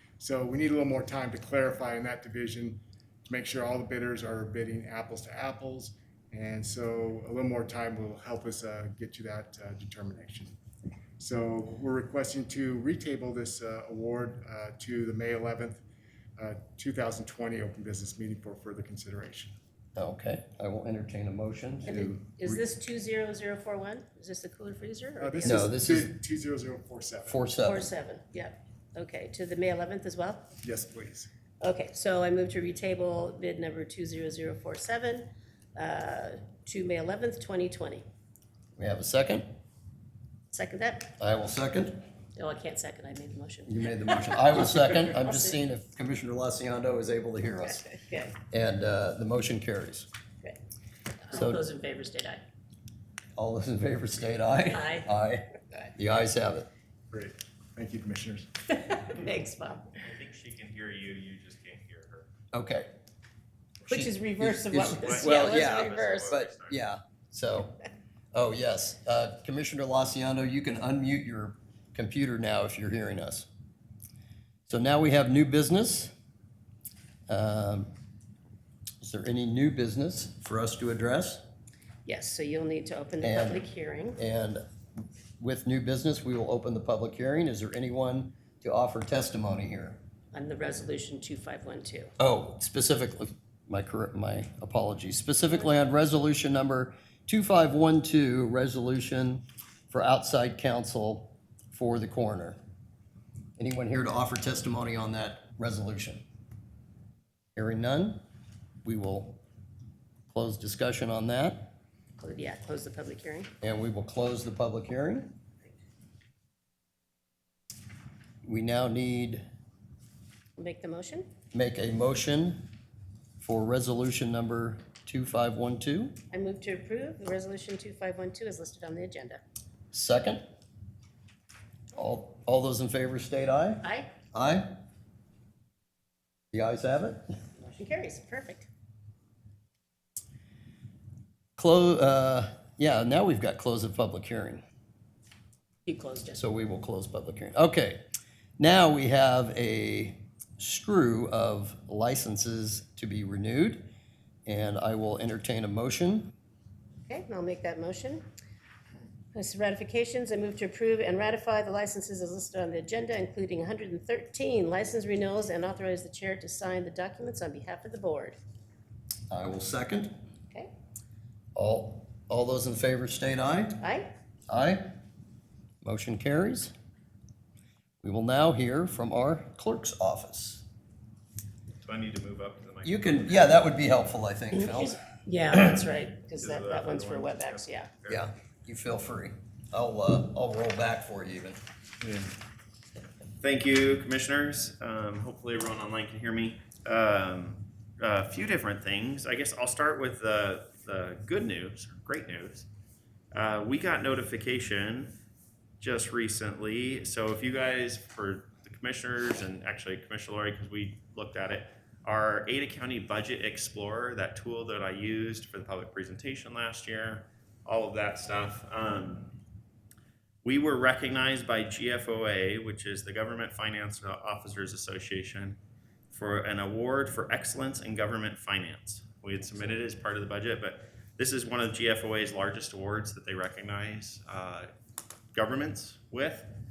So we need a little more time to clarify in that division, to make sure all the bidders are bidding apples to apples. And so a little more time will help us uh, get to that uh, determination. So we're requesting to retable this uh, award uh, to the May 11th, uh, 2020 open business meeting for further consideration. Okay, I will entertain a motion And it- to. Is this two zero zero four one? Is this the cooler freezer? Uh, or This No, this is is- two- 20047. Four Four seven. seven, yep. Okay, to the May eleventh as well? Yes, please. Okay, so I move to retable bid number two zero zero four seven, uh, to May eleventh, twenty twenty. We have a second? Second that? I will second. Oh, I can't second, I made the motion. You made the motion. I will second. I'm just seeing if Commissioner Laciando is able to hear us. Okay, And uh, the motion carries. okay. So- All those in favor state aye. All those in favor state aye. Aye. Aye. The ayes have it. Great. Thank you, commissioners. Thanks, Bob. I think she can hear you, you just can't hear her. Okay. Which She- is reverse of what is- was, is- yeah, well, it yeah, was reverse. But, yeah, so, oh, yes. Uh, Commissioner Laciando, you can unmute your computer now if you're hearing us. So now we have new business. Um, Is there any new business for us to address? Yes, so you'll need to open the And- public hearing. And with new business, we will open the public hearing. Is there anyone to offer testimony here? on the resolution 2512. Oh, specifically, my correct, my apologies, specifically on resolution number 2512, resolution for outside counsel for the coroner. Anyone here to offer testimony on that resolution? Hearing none, we will close discussion on that, Cl- Yeah, close the public hearing. and we will close the public hearing. We now need Make the motion. make a motion for resolution number 2512. I move to approve the resolution 2512 is listed on the agenda. Second. All, all those in favor state aye. Aye, Aye. The ayes have it. motion carries, perfect. Close, uh, yeah, now we've got close of public hearing. You closed it. So we will close public hearing. Okay. Now we have a screw of licenses to be renewed. And I will entertain a motion. Okay, I'll make that motion. This is ratifications, I move to approve and ratify the licenses as listed on the agenda, including 113 license renewals, and authorize the chair to sign the documents on behalf of the board. I will second. Okay, All, all those in favor state aye. aye? Aye. Motion carries. We will now hear from our clerk's office. Do I need to move up to the mic? You can, yeah, that would be helpful, I think, Phil. Yeah, that's right, because Is that, that that one's for other one? WebEx, yeah. Yeah, you feel free. I'll, uh, I'll roll back for you even. Thank you, commissioners. Um, hopefully everyone online can hear me. Um, a few different things. I guess I'll start with the, the good news, great news. Uh, we got notification just recently. So if you guys, for the commissioners and actually Commissioner Lori, because we looked at it, our Ada County Budget Explorer, that tool that I used for the public presentation last year, all of that stuff. Um, we were recognized by GFOA, which is the Government Finance Officers Association, for an award for excellence in government finance. We had submitted it as part of the budget, but this is one of GFOA's largest awards that they recognize uh, governments with.